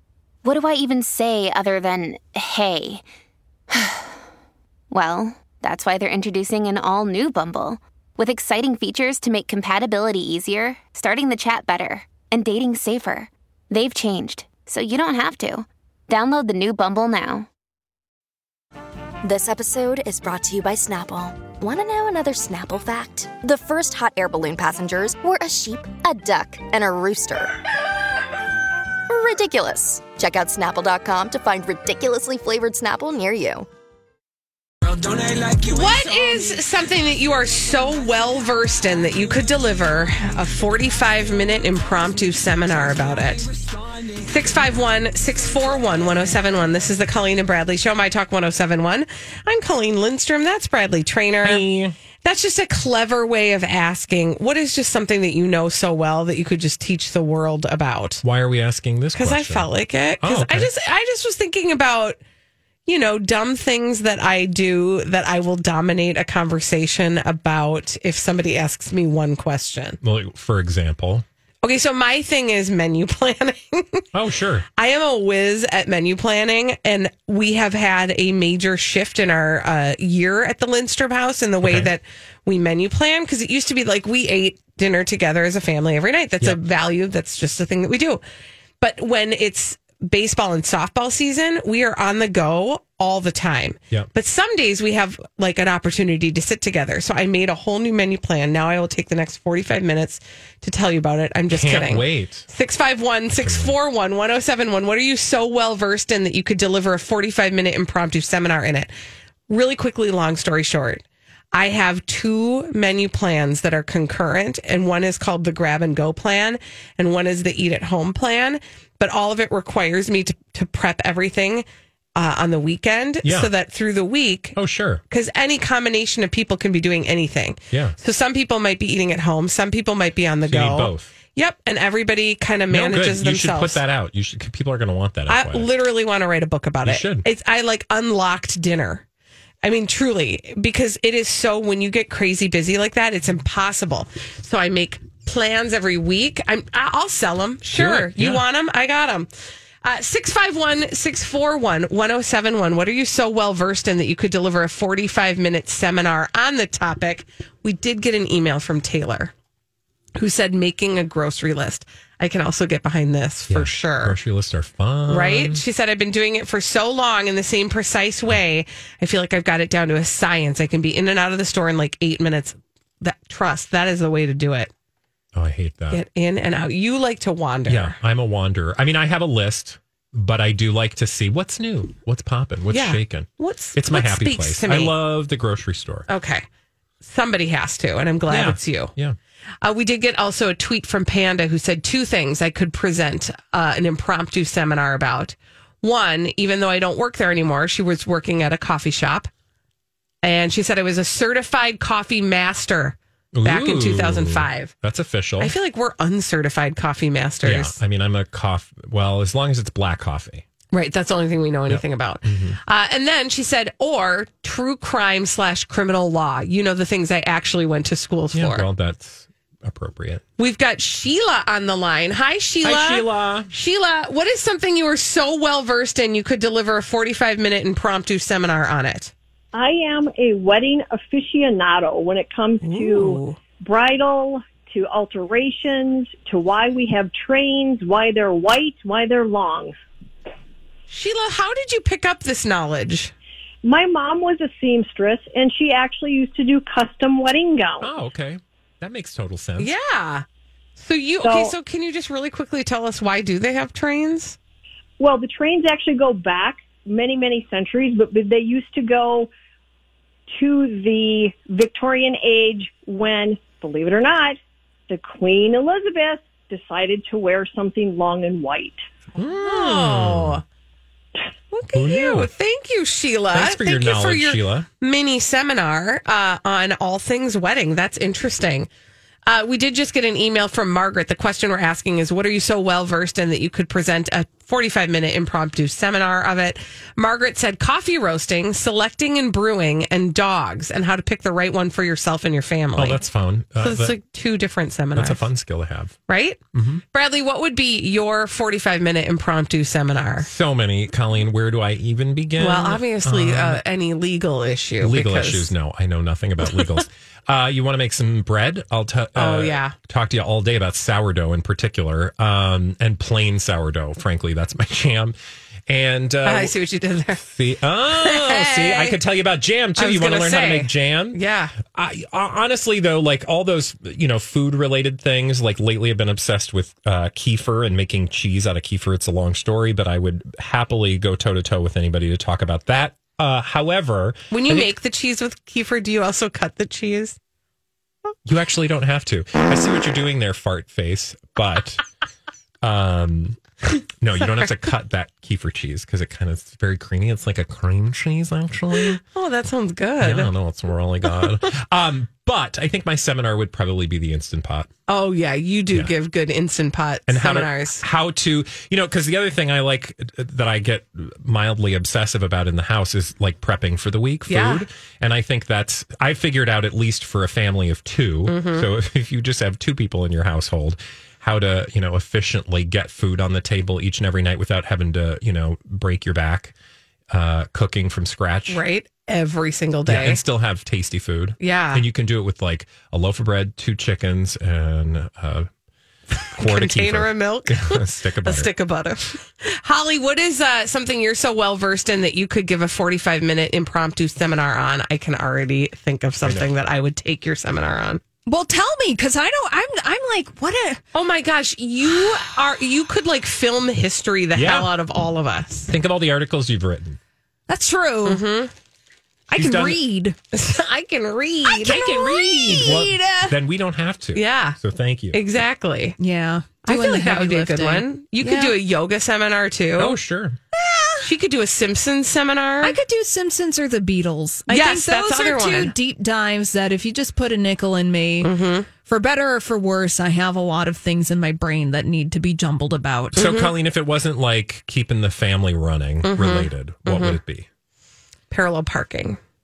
what do I even say other than hey? well, that's why they're introducing an all new Bumble with exciting features to make compatibility easier, starting the chat better, and dating safer. They've changed, so you don't have to. Download the new Bumble now. This episode is brought to you by Snapple. Want to know another Snapple fact? The first hot air balloon passengers were a sheep, a duck, and a rooster. Ridiculous. Check out snapple.com to find ridiculously flavored Snapple near you. What is something that you are so well versed in that you could deliver a 45 minute impromptu seminar about it? 651 641 1071. This is the Colleen and Bradley Show, My Talk 1071. I'm Colleen Lindstrom. That's Bradley Traynor. That's just a clever way of asking what is just something that you know so well that you could just teach the world about? Why are we asking this? Because I felt like it. Because Oh, okay. I just I just was thinking about you know dumb things that I do that I will dominate a conversation about if somebody asks me one question. Well, for example. Okay, so my thing is menu planning. Oh, sure. I am a whiz at menu planning, and we have had a major shift in our uh, year at the Lindstrom House in the way Okay. that we menu plan. Because it used to be like we ate dinner together as a family every night. That's a value. That's just a thing that we do. But when it's baseball and softball season, we are on the go all the time. Yep. But some days we have like an opportunity to sit together. So I made a whole new menu plan. Now I will take the next 45 minutes to tell you about it. I'm just Can't kidding. wait. 651 641 1071. What are you so well versed in that you could deliver a 45 minute impromptu seminar in it? Really quickly, long story short, I have two menu plans that are concurrent, and one is called the grab and go plan, and one is the eat at home plan. But all of it requires me to, to prep everything uh, on the weekend Yeah. so that through the week, Oh, sure. because any combination of people can be doing anything. Yeah. So some people might be eating at home, some people might be on the you go. both. Yep, and everybody kind of No, manages good. You should put that out. You should. People are going to want that. I literally want to write a book about You it. should. It's I like unlocked dinner. I mean, truly, because it is so when you get crazy busy like that, it's impossible. So I make plans every week. I'm I- I'll sell them. Sure, it, you yeah. want them? I got them. Uh, 651 641 1071. What are you so well versed in that you could deliver a 45 minute seminar on the topic? We did get an email from Taylor who said making a grocery list. I can also get behind this for sure Grocery lists are fun. right? She said, I've been doing it for so long in the same precise way. I feel like I've got it down to a science. I can be in and out of the store in like eight minutes. That trust, that is the way to do it. Oh, I hate that. Get in and out. You like to wander. Yeah, I'm a wanderer. I mean, I have a list, but I do like to see what's new, what's popping, what's Yeah. shaking. What's It's my what happy place. I love the grocery store. Okay. Somebody has to, and I'm glad Yeah. it's you. Yeah. Uh, we did get also a tweet from Panda who said two things I could present uh, an impromptu seminar about. One, even though I don't work there anymore, she was working at a coffee shop. And she said I was a certified coffee master back in 2005. That's official. I feel like we're uncertified coffee masters. yeah. I mean, I'm a coffee. Well, as long as it's black coffee. Right. That's the only thing we know anything about. Mm-hmm. Uh, and then she said, or true crime slash criminal law. You know, the things I actually went to schools Yeah. for. Well, that's appropriate. We've got Sheila on the line. Hi, Sheila. Hi, Sheila. Sheila, what is something you are so well versed in you could deliver a 45 minute impromptu seminar on it? I am a wedding aficionado when it comes to bridal, to alterations, to why we have trains, why they're white, why they're long. Sheila, how did you pick up this knowledge? My mom was a seamstress and she actually used to do custom wedding gowns. Oh, okay. That makes total sense. Yeah. So you So- okay, so can you just really quickly tell us why do they have trains? Well, the trains actually go back many, many centuries, but but they used to go to the Victorian age when, believe it or not, the Queen Elizabeth decided to wear something long and white. Oh. Look at Who you. Thank you, Sheila. Thanks for Thank your you for knowledge, your Sheila. mini seminar uh, on all things wedding. That's interesting. Uh, we did just get an email from Margaret. The question we're asking is What are you so well versed in that you could present a 45 minute impromptu seminar of it. Margaret said coffee roasting, selecting and brewing, and dogs, and how to pick the right one for yourself and your family. Oh, that's fun. Uh, so it's that- like two different seminars. that's a fun skill to have. right? Mm-hmm. Bradley, what would be your 45 minute impromptu seminar? So many, Colleen. Where do I even begin? Well, obviously, uh, any legal issue. legal because- issues. No, I know nothing about legals. uh, you want to make some bread? I'll t- uh, Oh, yeah. talk to you all day about sourdough in particular, um, and plain sourdough. Frankly, that's my jam. And uh, I see what you did there. see, oh, see, I could tell you about jam too. You want to learn how to make jam? Yeah. I, uh, honestly, though, like all those, you know, food related things, like lately I've been obsessed with uh, kefir and making cheese out of kefir. It's a long story, but I would happily go toe to toe with anybody to talk about that. Uh, however, When you think make the cheese with kefir, do you also cut the cheese? you actually don't have to. I see what you're doing there, fart face, but um, no, you don't have to cut that kefir cheese because it kind of it's very creamy. It's like a cream cheese, actually. Oh, that sounds good. Don't know. It's really good. um, but I think my seminar would probably be the instant pot. Oh, yeah. You do Yeah. give good instant pot and how seminars. to how to you know because the other thing I like uh, that I get mildly obsessive about in the house is like prepping for the week food, Yeah. and I think that's I figured out at least for a family of 2 Mm-hmm. So if, if you just have two people in your household, how to you know efficiently get food on the table each and every night without having to you know break your back uh, cooking from scratch. right? Every single Yeah, day. and still have tasty food. Yeah. and you can do it with like a loaf of bread, two chickens, and a quart Container kefir. of milk. a stick of A butter. stick of butter. Holly, what is uh, something you're so well versed in that you could give a 45 minute impromptu seminar on? I can already think of something that I would take your seminar on. Well, tell me, because I don't. I'm. I'm like, what a. Oh my gosh, you are you could like film history the Yeah. hell out of all of us. Think of all the articles you've written. That's true. Mm-hmm. I She's can done- read. I can read. I can read. Well, then we don't have to. Yeah. So thank you. Exactly. Yeah, I Doing feel like the that would heavy be a good lifting. one. You could Yeah. do a yoga seminar too. Oh, sure. She could do a Simpsons seminar. I could do Simpsons or the Beatles. I Yes, think those the are two one. deep dives that if you just put a nickel in me, Mm-hmm. for better or for worse, I have a lot of things in my brain that need to be jumbled about. So, Colleen, if it wasn't like keeping the family running Mm-hmm. related, what would it be? parallel parking.